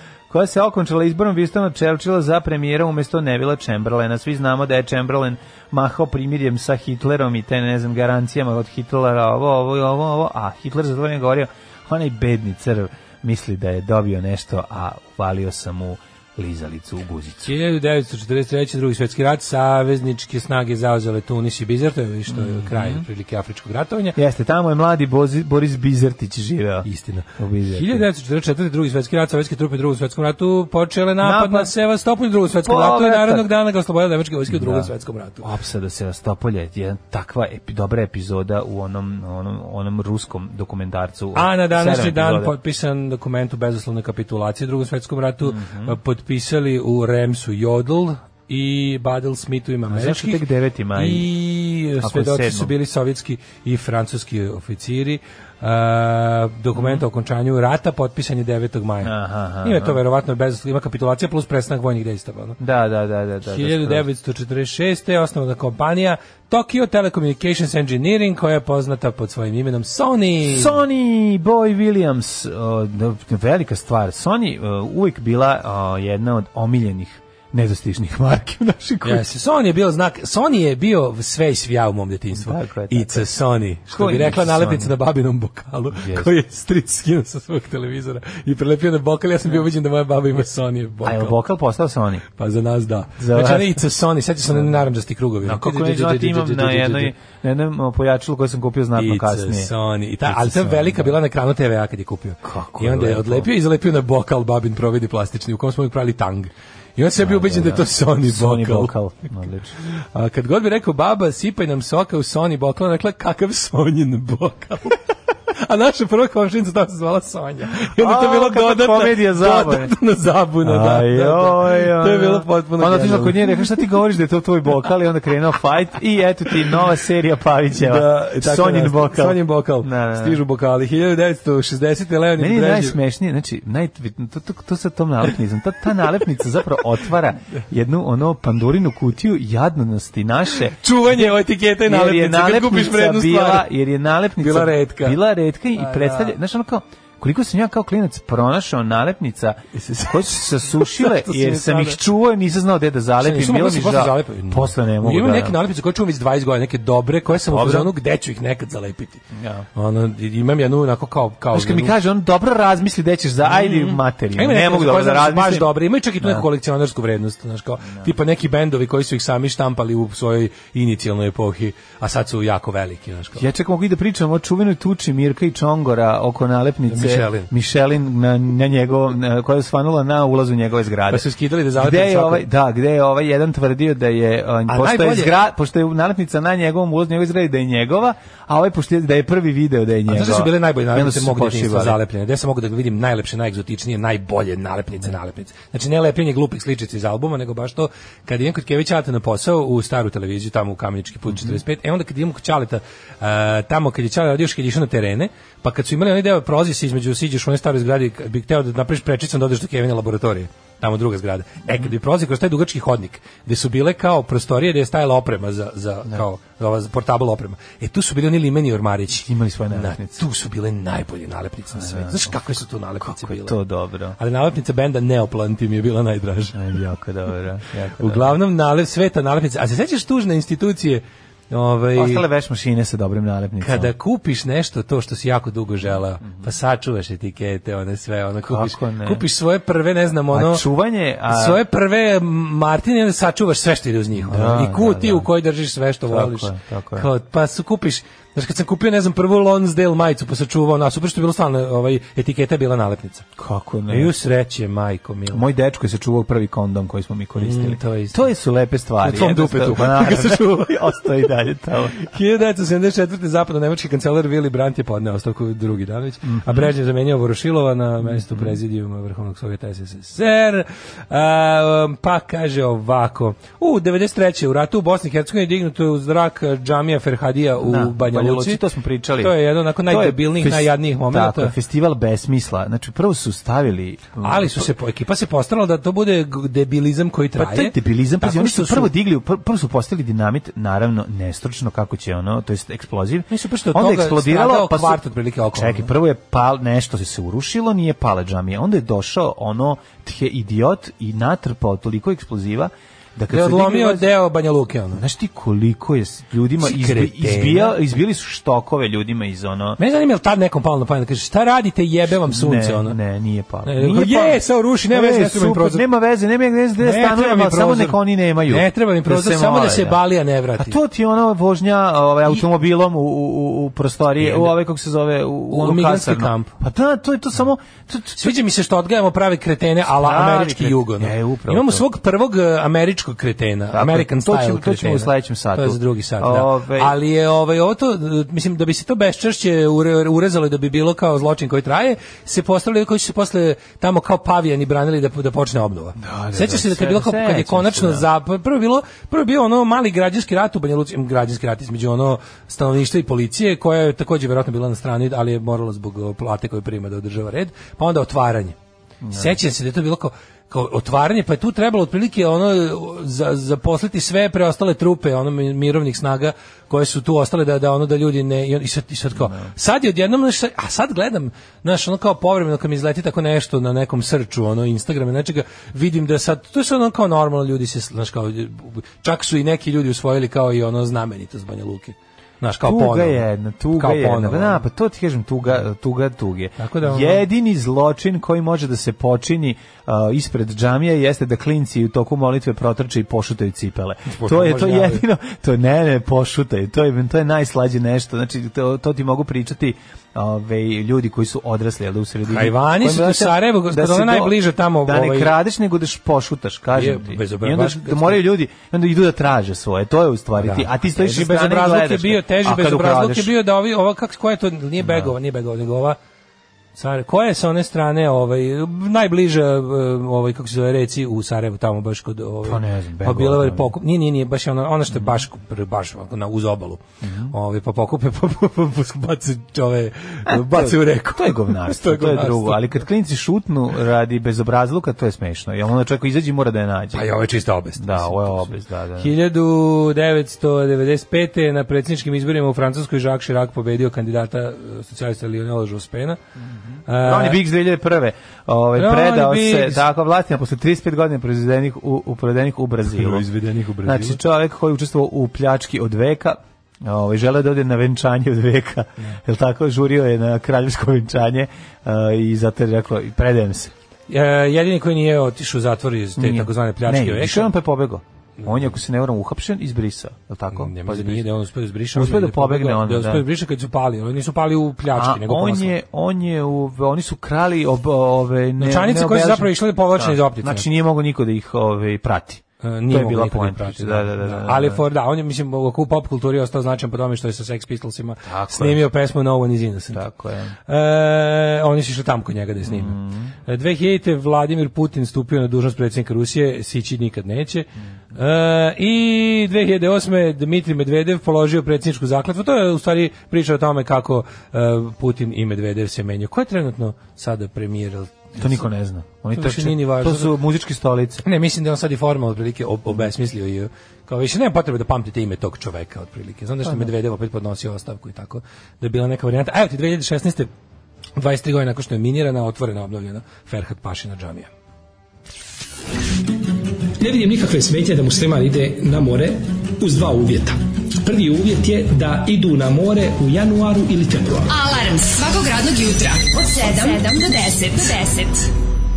Koja se okončala izborom Winstona Churchilla za premijera umjesto Nevila Chamberlaina. Svi znamo da je Chamberlain mahao primirjem sa Hitlerom i te, ne znam, garancijama od Hitlera, ovo, ovo, ovo, ovo, a Hitler za to je govorio, onaj bedni crv misli da je dobio nešto, a uvalio sam mu lizalicu u guzicu. 1943. drugi svjetski rat, savezničke snage zauzele Tunis i Bizar, to je što je kraj prilike afričkog ratovanja. Jeste, tamo je mladi Bozi- Boris Bizertić živeo. Istina. U Bizerti. 1944. drugi svjetski rat, sovjetske trupe u drugom svjetskom ratu počele napad, Napad. na Sevastopolj u drugom svjetskom Povratak. ratu i narodnog dana ga oslobodila nemačke vojske u drugom Da. svjetskom ratu. Opsada Sevastopolja je jedna takva epi, dobra epizoda u onom, onom, onom ruskom dokumentarcu. A na današnji Sedam dan epizoda. potpisan dokument u bezoslovne kapitulacije u drugom svjetskom ratu, Mhm. e, potpisali u Remsu Jodl i Badel Smithu ima zašto američkih. tek 9. maj? I e, Ako je svedoci su sedmom. bili sovjetski i francuski oficiri. Uh, dokument o okončanju rata potpisan je 9. maja. Mhm. Aha, aha, Ima to verovatno bez ima kapitulacija plus prestanak vojnih dejstava. ono. Da, da, da, da. da 1946. je osnovana kompanija Tokyo Telecommunications Engineering koja je poznata pod svojim imenom Sony. Sony Boy e, Williams, o, da, velika stvar. Sony o, uvijek bila o, jedna od omiljenih nedostižnih marki u našoj kući. Jesi, Sony je bio znak, Sony je bio sve i svija u mom djetinjstvu. Tako je, tako It's a Sony, što Koji bi rekla It's a Sony? nalepnica na babinom bokalu, Jeste. koji je stric skinuo sa svog televizora i prelepio na bokal, ja sam bio uviđen da moja baba ima Sony A je li bokal. bokal postao Sony? Pa za nas da. Za znači, vas. ne It's a Sony, sećaš se na naranđasti krugovi. ono, Na kako ne znate, imam na jednoj, na jednom pojačilu koje sam kupio znatno It's a kasnije. Sony. I ta, It's ali a ta Sony, velika da. bila na ekranu TV-a kad je kupio. Kako I onda je lepo. odlepio i zalepio na bokal babin providi plastični u kom smo ih pravili tang. I onda se ja bio ubeđen da je to Sony Sony bokal. bokal. Odlično. A kad god bi rekao baba sipaj nam soka u Sony bokal, ona rekla kakav Sonjin bokal. A naša prva komšinica tamo se zvala Sonja. I onda je to A, bilo kakva dodatna, komedija zabave. dodatna zabuna. Da, da, da. To je bilo potpuno Onda otišla genijalno. kod nje i rekla šta ti govoriš da je to tvoj bokal i onda krenuo fajt i eto ti nova serija Pavićeva. Da, tako Sonjin da, bokal. Sonjin bokal. Da, da, da. Stižu bokali. 1960. Leonid Meni je Brežnjev. najsmešnije, znači, naj, to, to, to sa tom nalepnicom, ta, ta nalepnica zapravo otvara jednu ono pandorinu kutiju jadnosti naše, Čuvanje etiketa i jer je nalepnice. Kad nalepnica kupiš vrednu bila, stvar. jer je nalepnica Bila retka. bila retka i A, da. predstavlja, znaš ono kao, koliko sam ja kao klinac pronašao nalepnica koje su se sušile Zato si jer mi sam ih sada. čuvao i nisam znao gde da zalepim, Nisu bilo mogla mi se posle žao. zalepiti. Posle ne mogu. Ima da, neke da. nalepnice koje čuvam iz 20 godina, neke dobre, koje sam u Dobro. fazonu gde ću ih nekad zalepiti. Ja. Ono, imam jednu onako kao... kao Znaš kad mi jednu- Mm-hmm. kaže, on dobro razmisli gde ćeš za, ajde materiju, Mm. Ima ne neke mogu za dobro da koje znam su razmislim. Baš dobre, imaju čak i tu neku kolekcionarsku vrednost, znaš kao, tipa neki bendovi koji su ih sami štampali u svojoj inicijalnoj epohi, a sad su jako veliki, znaš kao. Ja čak mogu i da pričam o čuvenoj tuči Mirka i Čongora oko nalepnice Michelin. Michelin na, na njegovom, na- koja je svanula na ulazu njegove zgrade. Pa su skidali da zalepe Gde na je svakom. ovaj, da, gde je ovaj jedan tvrdio da je, a, pošto, je najbolje- zgra, pošto je nalepnica na njegovom ulazu njegove zgrade da je njegova, a ovaj pošto je, da je prvi video da je A njegova. znaš da su bile najbolje I onda nalepnice su mog djetinjstva pošivali. zalepljene? Gde sam mogu da vidim najlepše, najegzotičnije, najbolje nalepnice, nalepnice. Znači ne lepljenje glupih sličica iz albuma, nego baš to kad idem kod Kevića Ata na posao u staru televiziju, tamo u Kamenički Mhm. put 45, e onda kad idem kod Čaleta, a, tamo kad je Čale radio, još kad je išao na terene, pa kad su imali onaj deo prozis između, siđeš u onoj staroj zgradi, kad bi hteo da napraviš prečicom da odeš do Kevine laboratorije tamo druga zgrada. E, kad bi prolazio kroz taj dugački hodnik, gde su bile kao prostorije gde je stajala oprema za, za kao, za ova portable oprema. E, tu su bili oni limeni ormarići. Imali svoje Na- nalepnice. tu su bile najbolje nalepnice na svetu. Znaš kakve su tu nalepnice bile? To dobro. Ali nalepnica benda Neoplanti mi je bila najdraža. Aj, jako dobro. Jako dobro. Uglavnom nalep sveta nalepnica. A se sećaš tužne institucije? Ovaj Ostale veš mašine sa dobrim nalepnicama. kada kupiš nešto to što si jako dugo želeo, pa sačuvaš etikete, one sve, ono kupiš, Mhm. Kako ne? kupiš svoje prve, ne znam, ono a čuvanje, a, svoje prve Martine, onda sačuvaš sve što ide uz njih. ono, Da, I kuti da, da. u kojoj držiš sve što Tako voliš. je, tako je. Kao, pa su kupiš, znaš, kad sam kupio, ne znam, prvu Lonsdale majicu, pa sačuvao, na super što je bilo stvarno, ovaj, etiketa je bila nalepnica. kako ne? I u sreće, majko mila. Moj dečko je sačuvao prvi kondom koji smo mi koristili. Mm, to je isto. to je su lepe stvari. U tvom jednostavno. dupetu. Pa naravno. Ga sačuvao. Ostao i dalje tamo. 1974. zapadno nemački kancelar Willy Brandt je podneo ostavku drugi dan već, Mhm. a Brežnjev zamenio Vorošilova na mestu prezidijuma Vrhovnog Sovjeta SSSR. A, um, pa kaže ovako, u 93. u ratu u Bosni i Hercegovini dignuto je u zrak eh, džamija Ferhadija u Da, pa Banja Banja Luci. Luci, to smo pričali. To je jedan onako najdebilnijih, To je fes- najjadnijih Tako, je, momenta. festival besmisla. Znači, prvo su stavili... um, Ali su se, po- ekipa se postarala da to bude g- debilizam koji traje. Pa taj debilizam, pazi, Tako oni su što prvo digli, pr- prvo su postavili dinamit, naravno nestručno kako će ono, to jest eksploziv. Mislim, pa što od Onda je toga eksplodiralo, stradao pa su- kvart otprilike oko. Čekaj, prvo je pal, nešto se se urušilo, nije pala džamija. Onda je došao ono tje idiot i natrpao toliko eksploziva da kad Da je su digli odlomio vaz- deo Banja Luke, ono. Znaš ti koliko je s ljudima Si izbi, kretena. izbija, izbili su štokove ljudima iz ono... Mene zanima je li tad nekom palo na pamet, da kaže šta radite, jebe vam sunce, ne, ono. ne, nije palo. Ne, Nije kao, palo. je, sad ruši, nema E, veze, ne treba mi super, prozor. Nema veze, nema veze, gde Ne stanujem, treba mi ali samo prozor. neka oni nemaju. Ne treba mi Da prozor, se samo da mole, se balija ne vrati. A to ti je ono vožnja ovaj, automobilom u, u, u prostorije, u ove, kako se zove, u, U ono migrantski kasarno. kamp. Pa da, to je to samo... To, to, Sviđa mi se što odgajamo prave kretene ala Pravi američki kreten- jugo. no. E, upravo Imamo to. svog prvog e, američkog kretena, Tako je. American To style ćemo- to ćemo kretena. u sledećem satu. To je za drugi sat, da. Ove- Ali je ovaj, ovo to, e, mislim, da bi se to beščešće ure- urezalo i da bi bilo kao zločin koji traje, se postavljaju koji su se posle tamo kao pavijani branili da, da počne obnova. Da, da, Sećaš da, se da kad sve- je bilo kao, kad je sećam se, konačno da. za prvo je bilo prvo je bio ono mali građanski rat u Banja Luci, em, građanski rat između ono stanovništva i policije koja je takođe verovatno bila na strani, ali je morala zbog o, plate koju prima da održava red, pa onda otvaranje. Sećam se da je to bilo kao kao otvaranje, pa je tu trebalo otprilike ono za, zaposliti sve preostale trupe ono mi- mirovnih snaga koje su tu ostale da da ono da ljudi ne i, on- i sad, i sad kao sad je odjednom znaš, sad- a sad gledam znaš ono kao povremeno kad mi izleti tako nešto na nekom srču ono Instagram i nečega vidim da sad to je sad ono kao normalno ljudi se znaš kao čak su i neki ljudi usvojili kao i ono znamenitost Banja Luke znaš kao tuga ponovo. jedna, tuga Kao jedna. ponovo. Pa Da, pa to ti kažem, tuga, tuga tuge. Tako da, ono- Jedini zločin koji može da se počini uh, ispred džamije jeste da klinci u toku molitve protrče i pošutaju cipele. to je to možda, ali- jedino, to ne, ne, pošutaju. To je, to je najslađe nešto. Znači, to, to ti mogu pričati ove, ljudi koji su odrasli, ali u sredini. Hajvani su Kojima tu se- Sarajevo, gospodo, se ono do- najbliže tamo, Da ne ovaj- kradeš, nego da š- pošutaš, Je, kažem ti. I onda bezobrazaš- da moraju ljudi, onda idu da traže svoje. To je u stvari Da. ti. A ti stojiš Teži sa strane i bezobrazluk je gledaš. bio, teži A kad bezobrazluk je ukradeš? bio da ovi, ova, kako, koja je to, nije Begova, nije Begova, nego ova, Sare, koja je sa one strane, ovaj, najbliže, ovaj, kako se zove, reci u Sarajevu, tamo baš kod, ovaj, Pa ne znam, Mhm. pa Begova, bila je ali- pokup, nije, nije, nije, baš je ona, ona što je baš, baš ovako na, uz obalu, Mhm. ovaj, pa pokupe, pa, pa, pa, pa bace, ove, Pa bace u reku. To je govnarstvo, to je, govnarstvo. drugo, ali kad klinci šutnu radi bezobrazluka, to je smešno. Jel onda čovjek izađe i mora da je nađe. Pa i ovo je čista obest. Da, ovo je obez, da, da. 1995. na predsjedničkim izborima u Francuskoj Jacques Chirac pobedio kandidata e, socijalista Lionela Jospena. Mhm. E, A, Ronnie Biggs 2001. Ovaj, Ronnie predao Biggs. se tako vlastima posle 35 godina proizvedenih u, u, proizvedenih u Brazilu. Proizvedenih u Brazilu. Znači čovjek koji je učestvovao u pljački od veka, Ovaj žele da ode na venčanje od veka. Jel tako žurio je na kraljevsko venčanje a, i zato je rekao i predajem se. e, jedini koji nije otišao u zatvor iz te takozvane pljačke Ne, veka. išao je on pa je pobegao. On je, ako se ne varam, uhapšen izbrisao, je li tako? Nema, Pa nije da je on uspeo izbriša. Uspeo da pobegne onda, Da je da. uspeo izbriša kad su pali. Oni nisu pali u pljački, A nego on posle. je, on je, u- oni su krali ob, ove... Ne, Novčanice koje su neobeležene- zapravo išle povlačene Da. iz optice. Znači nije mogao niko da ih ove, prati. E, nije to je mogao bila niko da poenta. prati, Da, da, da, da, Ali da. for da, on je mislim u u pop kulturi ostao značajan po tome što je sa Sex Pistolsima Tako je. snimio pesmu No One Is Innocent. Tako je. Mhm. E, oni su išli tamo kod njega da je snime. E, 2000. Vladimir Putin stupio na dužnost predsjednika Rusije, sići nikad neće. E, I 2008. Dmitri Medvedev položio predsjedničku zakletvu. To je u stvari priča o tome kako e, Putin i Medvedev se menjaju. Ko je trenutno sada premijer? Jel- To niko ne zna. Oni To to, više nije ni važno. to su muzičke stolice. Ne, mislim da je on sad i formalno otprilike ob- obesmislio i kao više nema potrebe da pamtite ime tog čoveka otprilike. Znam da što je Medvedev opet podnosio ostavku i tako, da je bila neka varijanta. A evo ti 2016. 23 godine nakon što je minirana, otvorena, obnovljena Ferhat Pašina džamija. Ne vidim nikakve smetnje da musliman ide na more uz dva uvjeta. Prvi uvjet je da idu na more u januaru ili februaru. Alarm svakog radnog jutra od 7, do 10. Do 10.